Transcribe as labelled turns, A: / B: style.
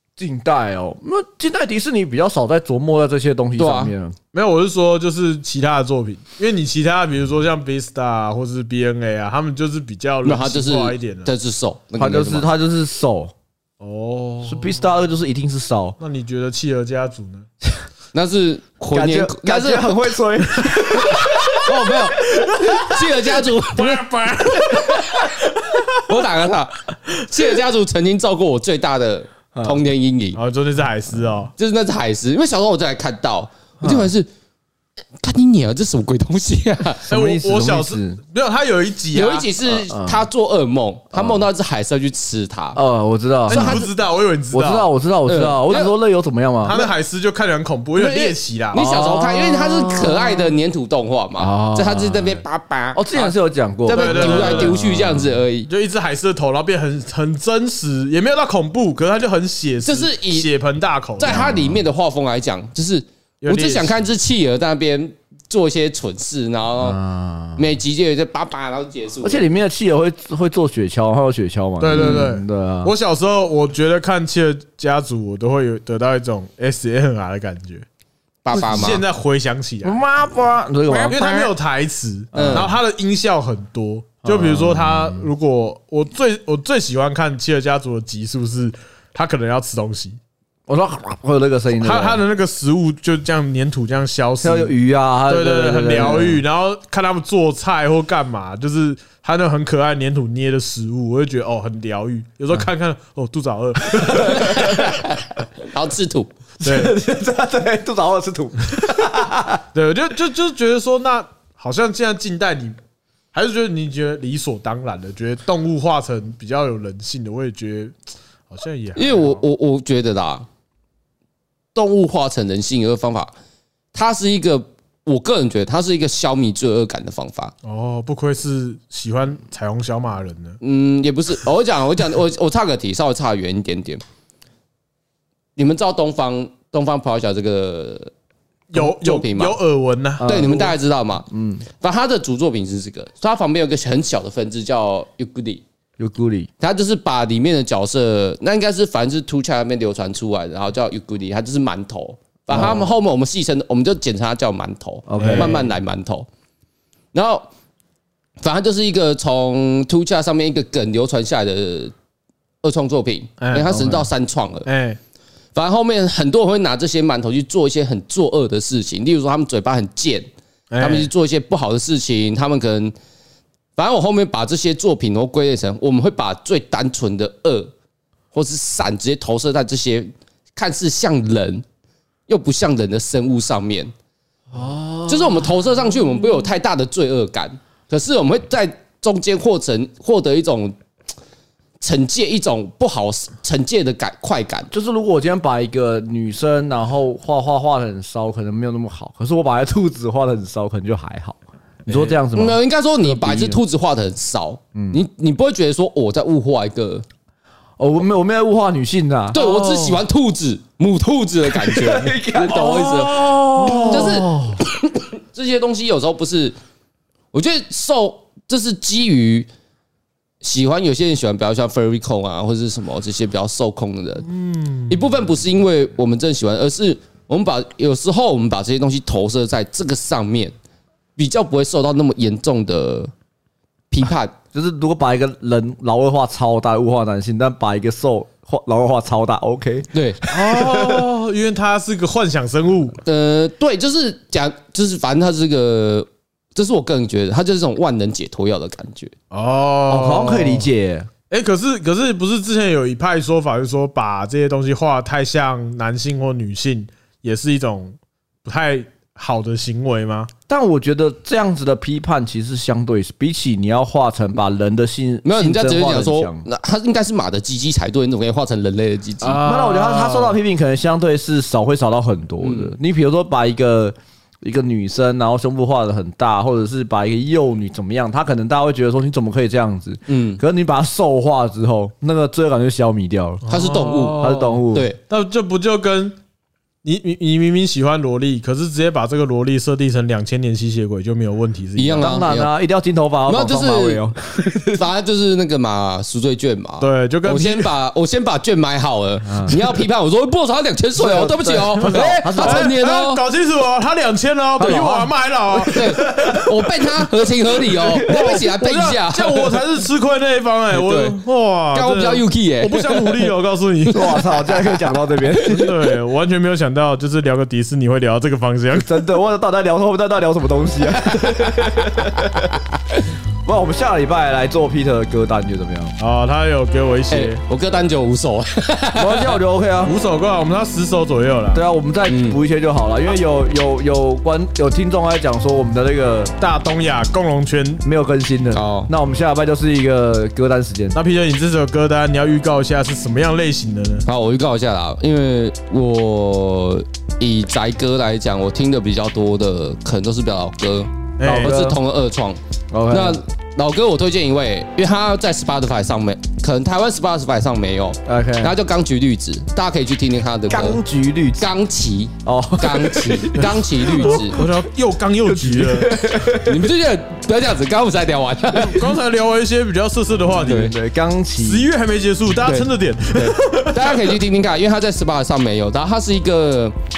A: 近代哦，那近代迪士尼比较少在琢磨在这些东西上面啊。
B: 没有，我是说就是其他的作品，因为你其他的比如说像 B Star 啊或是 B N A 啊，他们就是比较
C: 那他
B: 人
C: 就是
B: 性化一点的。
C: 这是手，那
A: 他
C: 个
A: 就是他就是手，
B: 哦，
A: 是 B Star 二就是一定是手，
B: 那你觉得企鹅家族呢？
C: 那是混
A: 感
C: 年
A: 觉，
C: 那
A: 感
C: 是
A: 觉很会吹，
C: 哦，没有，谢尔家族， 我打个岔，谢尔家族曾经照顾我最大的
A: 嗯
C: 童年阴影，
B: 啊，昨天是海狮哦，
C: 就是那只海狮，因为小时候我就来看到，我
A: 嗯
C: 就还是看你鸟，这什么鬼东西 啊？
A: 什么意思？
B: 哎我我
A: 什么
B: 小
A: 意
B: 时
A: 思？
B: 没有，他有一集啊，
C: 有一集是
A: 嗯
C: 他做噩梦，他梦到一只海狮要去吃 他，
A: 呃，我知道，
B: 哎，你不知道，我以为你知道，
A: 我知道，我知道，我知道，
C: 嗯
A: 我只说那有怎么样
B: 他
A: 吗？
B: 的海狮就看起来很恐怖，有点猎奇啦哦
C: 你。小时候看，因为它是可爱的粘土动画
A: 哦
C: 嘛，在它是在那边叭叭，
A: 哦，之前是有讲过
C: 在，那
B: 对对
C: 边
B: 对
C: 丢来丢去这样子而已。
B: 就一只海狮的头，然后变很很真实，也没有到恐怖，可是它就很写实，
C: 就是以
B: 血盆大口这
C: 在
B: 样。
C: 它里面的画风来讲，就是
B: 有
C: 我只
B: 猎
C: 想
B: 奇
C: 看只企鹅在那边做一些蠢事，然后
B: 啊
C: 每集就有一个叭叭，然后结束。
A: 而且里面的企鹅会会做雪橇，还有雪橇嘛？
B: 对对对
A: 嗯对啊，
B: 我小时候，我觉得看《企鹅家族》，我都会有得到一种 S N R 的感觉。
C: 叭叭嘛，
B: 现在回想起来，
A: 妈妈，这个
B: 因
A: 吗？
B: 为它没有台词，
C: 嗯
B: 然后它的音效很多。就比如说，它如果我最我最喜欢看《企鹅家族》的集数是，它可能要吃东西，
A: 我说啊会有那个声音，
B: 它它
A: 的
B: 的那个食物就这样粘土这样消失，
A: 有鱼啊，还有
B: 对对对，很疗愈。。然后看他们做菜或干嘛，就是他那很可爱粘土捏的食物，我就觉得哦很疗愈。有时候看看哦肚子 好饿，
C: 然后吃土，
B: 对
A: 对，肚子好饿吃土。
B: 对，就就就觉得说，那好像现在近代你还是觉得你觉得理所当然的，觉得动物化成比较有人性的，我也觉得好像也还好
C: 因为我我我觉得啦，动物化成人性有一个方法，它是一个我个人觉得它是一个消弭罪恶感的方法。
B: 哦，不愧是喜欢彩虹小马的人呢。
C: 嗯，也不是，我讲我讲我我岔个题，稍微岔远一点点。你们知道东方东方咆哮这个
B: 有
C: 作
B: 有
C: 品吗啊
B: 有耳闻呐，
C: 对，你们大概知道嘛。嗯，反正他的主作品是这个，它旁边有个很小的分支叫 u g u d i
A: 有孤立，
C: 它就是把里面的角色，那应该是凡是 Two c h a 那边流传出来的，然后叫 u g u d i 它就是馒头。把他们后面我们戏称，我们就简称它叫馒头
A: OK
C: 慢慢来馒头。然后，反正就是一个从 Two c h a 上面一个梗流传下来的二创作品，因
B: 嗯
C: 为它甚至到三创了。
B: 哎，
C: 反正后面很多人会拿这些馒头去做一些很作恶的事情，例如说他们嘴巴很贱，
B: 哎
C: 他们去做一些不好的事情，他们可能，反正我后面把这些作品都归类成，我们会把最单纯的恶或是善直接投射在这些看似像人又不像人的生物上面。哦，就是我们投射上去，我们不会有太大的罪恶感，可是我们会在中间获成获得一种惩戒一种不好惩戒的感快感。
A: 就是如果我今天把一个女生，然后画画画的很骚，可能没有那么好；可是我把她兔子画的很骚，可能就还好。你说这样子吗
B: 嗯
C: 没？有，应该说你把一只兔子画的很骚，你你不会觉得说哦我在物化一个，
A: 哦，我没有，我没有在物化女性啊哦的。
C: 对我只喜欢兔子母兔子的感 觉，哦你懂我意思吗？
A: 哦，
C: 就是 这些东西有时候不是，我觉得受这是基于喜欢有些人喜欢，比较像 furry 控啊，或者是什么这些比较受控的人，嗯，一部分不是因为我们真的喜欢，而是我们把有时候我们把这些东西投射在这个上面，比较不会受到那么严重的批判。
A: 就是如果把一个人老二画超大，物化男性，但把一个瘦画老二画超大，OK，
C: 对，
B: 哦，因为它是个幻想生物，
C: 呃，对，就是讲，就是反正它是个，这是我个人觉得，它就是这种万能解脱药的感觉。
B: 哦
A: 哦，好像可以理。解。
B: 哎、可是可是不是之前有一派说法，就是说把这些东西画得太像男性或女性，也是一种不太好的行为吗？
A: 但我觉得这样子的批判其实相对比起你要画成把人的性
C: 没有，人家直接讲
A: 性征
C: 说
A: 画得很，强
C: 那它应该是马的鸡鸡才对，你怎么可以画成人类的鸡鸡？
B: 哦
C: 啊嗯
A: 那我觉得他他受到批评可能相对是少会少到很多的。你比如说把一个一个女生，然后胸部画的很大，或者是把一个幼女怎么样，他可能大家会觉得说你怎么可以这样子？
C: 嗯，
A: 可是你把它兽化之后，那个罪恶感就消弭掉了。
C: 它是动物，
B: 哦
A: 它是动物，，
C: 对，
B: 那这不就跟你你你明明喜欢萝莉，可是直接把这个萝莉设定成两千年吸血鬼就没有问题是
C: 一
B: 样。
C: 样
A: 当
C: 啊，
A: 然
C: 一
A: 啦、
C: 样。
A: 一定要金头发，要
C: 没有
A: 绑双
C: 就是
A: 马尾哦。
C: 反正就是那个嘛，赎罪券嘛。
B: 对，就跟
C: 啊我先把我先把券买好了，你要批判我说不，才两 千岁哦，对不起哦，哎，他成年
B: 哎哎
C: 哦，
B: 搞清楚哦，他两千哦，
A: 他
B: 比
A: 老啊，
B: 我阿妈还老哦。
C: 对，我背他合情合 理哦，对不起啊，背一下
B: 我，这样我才是吃亏那一方 哎，我
C: 对
B: 哇，
C: 刚我比较
B: 真的
C: UK
B: 我
C: 耶，
B: 不想努力哦，我告诉 你
A: 我操，竟然可以讲到这边，
B: 对，我完全没有想到，就是聊个迪士尼会聊到这个方向。
A: 真的，我到底在聊后面到底在聊什么东西啊？不，我们下礼拜来做 Peter 的歌单，你觉得怎么样？
B: 啊，他有给我一
C: 哎
B: 些，
C: 我歌单就无所谓，
A: 没关系啊，我觉得 OK 啊。
B: 五首歌啊，我们他十首左右啦。
A: 对啊，我们再补一些就好了，因为有有有观有听众在讲说我们的那个
B: 大东亚共荣圈。
A: 没有更新的
C: 哦，
A: 那我们下礼拜就是一个歌单时间。
B: 那 Peter，你这首歌单你要预告一下是什么样类型的呢？
C: 好，我预告一下啦，因为我以宅歌来讲，我听的比较多的可能都是比较老歌，
B: 哎
C: 而是同了二创。
A: OK，
C: 那老歌我推荐一位，因为他在 Spotify 上面，可能台湾 Spotify 上没有，然后
A: OK，
C: 叫《柑橘绿子》，大家可以去听听他的歌。
A: 柑橘绿子
C: 钢旗，
A: 哦，
C: 钢旗， 钢旗绿
B: 我
C: 子，
B: 想又刚又橘 了，
C: 你们就觉得不要这样子，刚刚不是才聊完？
B: 刚才聊了一些比较色色的话题。
C: 对
A: 对，钢
B: 十一
A: 琴
B: 月还没结束，大家撑着点。
C: 大家可以去听听看，因为他在 Spotify 上没有，然后他是一个